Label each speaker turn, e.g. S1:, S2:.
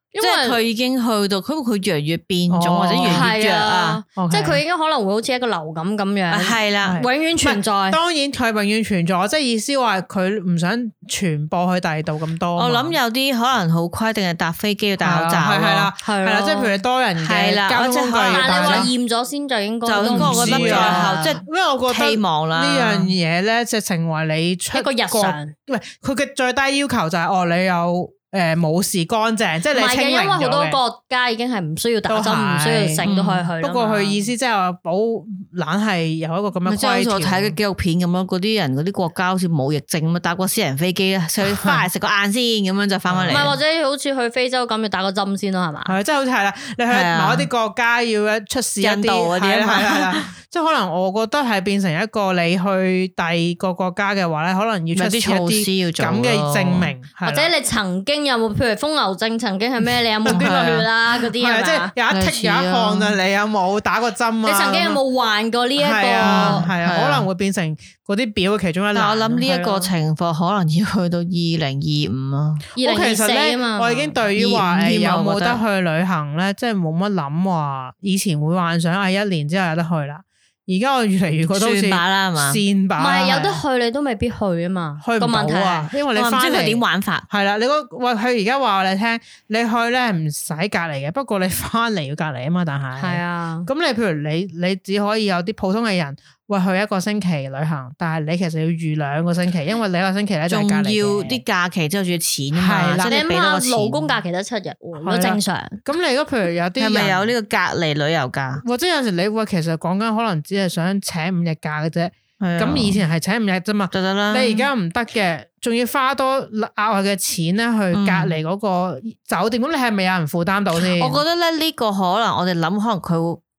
S1: 因
S2: 即係佢
S1: 為
S2: 已經去到，佢佢越嚟越變種
S3: 哦
S2: 或者越嚟越
S1: 係
S2: 弱啊
S1: 啊，，
S3: OK
S1: 即係佢已經可能會好似一個流感咁
S2: 啊
S1: 樣，
S2: 係啦
S3: 係，
S1: 永遠存在。
S3: 當然佢永遠存在，即係意思話佢唔想傳播去第二度咁多啊
S2: 我
S3: 嘛。
S2: 諗有啲可能好規定係搭飛機要戴口罩
S3: 係啊係
S2: 咯
S3: 啦，係
S1: 係咯
S3: 啦，即係譬如多人
S2: 係
S3: 嘅
S2: 啦
S3: 交
S2: 我即係
S3: 通工具
S2: 可能
S3: 要
S1: 但係
S3: 戴
S1: 你話
S3: 啦。
S1: 驗咗先就應該
S2: 就
S1: 都
S2: 應該我覺得
S1: 唔
S2: 最
S1: 知
S2: 後
S1: 啊
S2: 即係
S3: 因為我覺得
S2: 希望啦
S3: 呢樣嘢咧，就成為你出
S1: 一個日
S3: 國
S1: 常。
S3: 唔係佢嘅最低要求就係、哦，你有誒冇、事乾淨，即係
S1: 唔
S3: 你
S1: 係
S3: 清
S1: 嘅，因
S3: 零
S1: 為好
S3: 咗
S1: 多
S3: 嘅
S1: 國家已經係唔需要打
S3: 都
S1: 針，唔需要
S3: 係嗯
S1: 成都可以去啦嘛。
S3: 不過佢意思即係話保懶係有一個咁
S2: 咪
S3: 樣
S2: 即係好
S3: 規
S2: 似
S3: 條。
S2: 我睇嘅紀錄片咁咯，嗰啲人嗰啲國家好似冇疫症咁啊，搭個私人 飛機啊，上去翻嚟食個晏先，咁樣就翻返
S1: 唔係
S2: 嚟。
S1: 或者好似去非洲咁要打個針先咯，係嘛？
S3: 係，即係好似係啦，你去
S2: 係啊
S3: 某一啲國家要一出示一啲
S2: 印度嗰啲
S3: 係
S2: 啊
S3: 啦
S2: 嘛
S3: 係啦係啦，即係可能我覺得係變成一個你去第二個國家嘅話咧，可能要出示一
S2: 有啲措施要
S3: 啲
S2: 做
S3: 咁嘅
S2: 咯
S3: 證明，係啦
S1: 或者你曾經有冇譬如瘋牛症，曾經係咩？你有冇捐過血啦？嗰啲
S3: 係啊
S1: 係
S3: 即係
S1: 嘛？
S3: 有一
S2: 類
S3: tick
S2: 似
S3: 有
S2: 啊
S3: 一項啊，你有冇打過針啊？
S1: 你曾經有
S3: 咁樣
S1: 冇患過呢一
S3: 係啊，
S1: 個？
S3: 係啊，
S2: 係啊
S3: 可能會變成嗰啲表嘅其中一欄。
S2: 但我諗呢一
S3: 係
S2: 個
S3: 啊
S2: 情況可能要去到二零二五啊，
S1: 二零
S3: 我
S1: 二
S3: 其實
S1: 四
S3: 咧，
S1: 啊嘛，
S3: 我已經對於話
S2: 二五
S3: 誒
S2: 添
S3: 有
S2: 啊
S3: 冇
S2: 我覺
S3: 得
S2: 得
S3: 去旅行咧，即係冇乜諗話以前會幻想啊一年之後有得去啦。而家我越嚟越覺得好似
S2: 算把啦係嘛
S3: 線把
S1: 唔
S3: 啦，
S1: 係有得
S3: 係
S1: 去你都未必去啊嘛。
S3: 去
S1: 個
S3: 唔
S1: 問題
S3: 到
S1: 係
S3: 啊，因為
S2: 我
S3: 你
S2: 唔知
S3: 翻
S2: 佢點
S3: 嚟
S2: 玩法。
S3: 係啦，你嗰喂佢而家話你聽，你去咧唔使隔離嘅，不過你翻嚟要隔離啊嘛，但係
S1: 係啊，
S3: 咁你譬如你你只可以有啲普通嘅人，喂去一個星期旅行，但係你其實要預兩個星期，因為你一個星期咧就
S2: 仲
S3: 係
S2: 要
S3: 隔離嘅
S2: 啲假期之後仲要錢啊
S3: 係啦
S2: 嘛，
S1: 你
S2: 即係你俾多個
S1: 諗下
S2: 錢。
S1: 勞工假期得七日喎，如
S3: 係
S1: 果
S3: 啊
S1: 正常。
S3: 咁你如果譬如有啲
S2: 係咪
S3: 人
S2: 有呢個隔離旅遊假？
S3: 或者有時你喂其實講緊可能只係想請五日假嘅啫，
S2: 係啊嗯
S3: 咁以前係請五日啫嘛，
S2: 就得啦。
S3: 你而家唔得嘅，仲要花多額外嘅錢咧去隔離嗰個酒店，咁、你係咪有人負擔到先？
S2: 嗯我覺得咧呢個可能我哋諗，可能佢會，